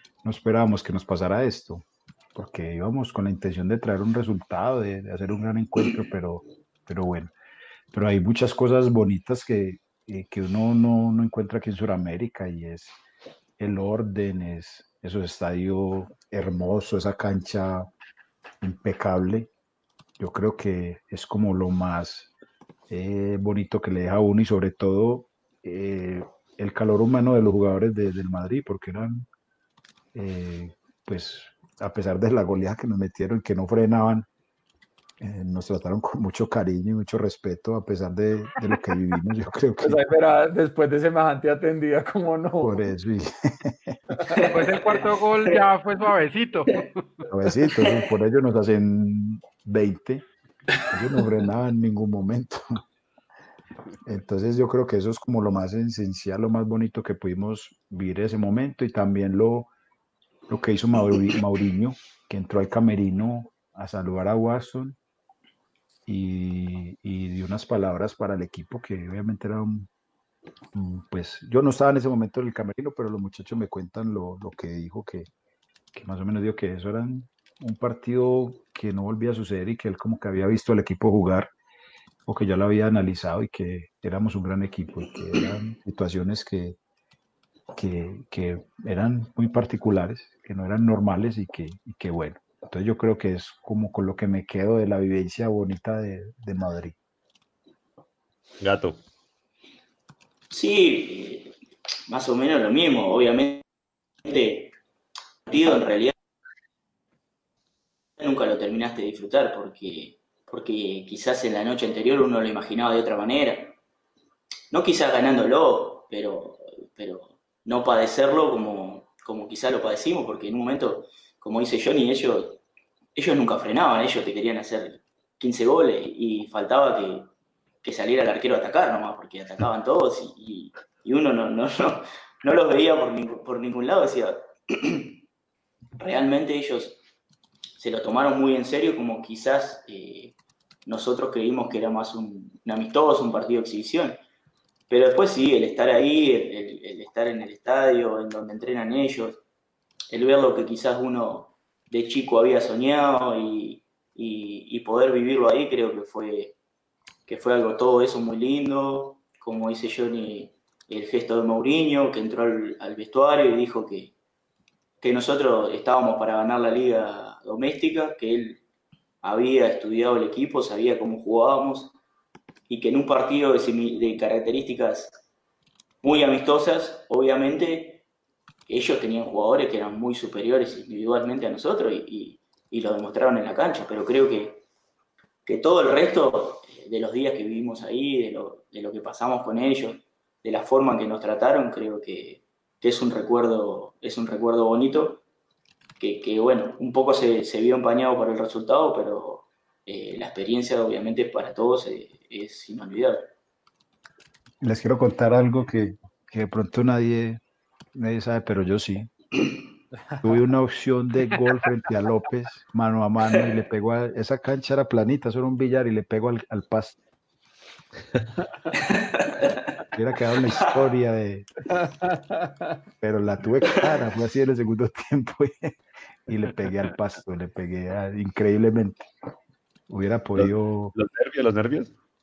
no esperábamos que nos pasara esto, porque íbamos con la intención de traer un resultado, de, hacer un gran encuentro, pero, pero bueno, pero hay muchas cosas bonitas que, que uno no, no, encuentra aquí en Sudamérica y es el orden, es esos estadios hermosos, esa cancha impecable yo creo que es como lo más eh, bonito que le deja a uno y sobre todo eh, el calor humano de los jugadores del Madrid, porque eran, eh, pues, a pesar de la goleada que nos metieron, que no frenaban, nos trataron con mucho cariño y mucho respeto a pesar de, lo que vivimos. Yo creo que. Pues después de semejante atendida, como no? Por eso. Después del cuarto gol ya fue suavecito. Suavecito, por ello nos hacen 20. Ellos no frenaban en ningún momento. Entonces yo creo que eso es como lo más esencial, lo más bonito que pudimos vivir ese momento y también lo, lo que hizo Mauriño, que entró al camerino a saludar a Watson y, y dio unas palabras para el equipo que obviamente era un, pues yo no estaba en ese momento en el camerino, pero los muchachos me cuentan lo, lo que dijo, que, que, más o menos dijo que eso eran un partido que no volvía a suceder y que él como que había visto al equipo jugar o que ya lo había analizado y que éramos un gran equipo y que eran situaciones que, que, que eran muy particulares, que no eran normales y que, y que bueno. Entonces yo creo que es como con lo que me quedo de la vivencia bonita de, de Madrid. Gato. Sí, más o menos lo mismo. Obviamente, el partido en realidad nunca lo terminaste de disfrutar porque, porque quizás en la noche anterior uno lo imaginaba de otra manera. no quizás ganándolo, pero, pero no padecerlo como, como quizás lo padecimos, porque en un momento, como dice Johnny, ellos, ellos nunca frenaban, ellos te querían hacer 15 goles y faltaba que, que saliera el arquero a atacar nomás, porque atacaban todos y, y uno no, no, no, no, los veía por, por ningún lado, decía, realmente ellos se lo tomaron muy en serio, como quizás eh, nosotros creímos que era más un, amistoso, un partido de exhibición. Pero después sí, el estar ahí, el, estar en el estadio, en donde entrenan ellos, el ver lo que quizás uno de chico había soñado y, y, poder vivirlo ahí, creo que fue, que fue algo todo eso muy lindo. Como dice Johnny, el gesto de Mourinho, que entró al vestuario y dijo que, que nosotros estábamos para ganar la liga doméstica, que él había estudiado el equipo, sabía cómo jugábamos y que en un partido de, características muy amistosas, obviamente, ellos tenían jugadores que eran muy superiores individualmente a nosotros y, lo demostraron en la cancha, pero creo que, que, todo el resto de los días que vivimos ahí, de lo, de lo que pasamos con ellos, de la forma en que nos trataron, creo que, que es un recuerdo, es un recuerdo bonito, que, que bueno, un poco se, se, vio empañado por el resultado, pero eh, la experiencia obviamente para todos eh, es inolvidable. Les quiero contar algo que, que, de pronto nadie, nadie sabe, pero yo sí. Tuve una opción de gol frente a López, mano a mano, y le pegó a esa cancha era planita, solo un billar, y le pegó al, al pasto. Hubiera quedado una historia de. Pero la tuve clara, fue así en el segundo tiempo y, le pegué al pasto, le pegué increíblemente. Hubiera podido. ¿Los, nervios, los nervios?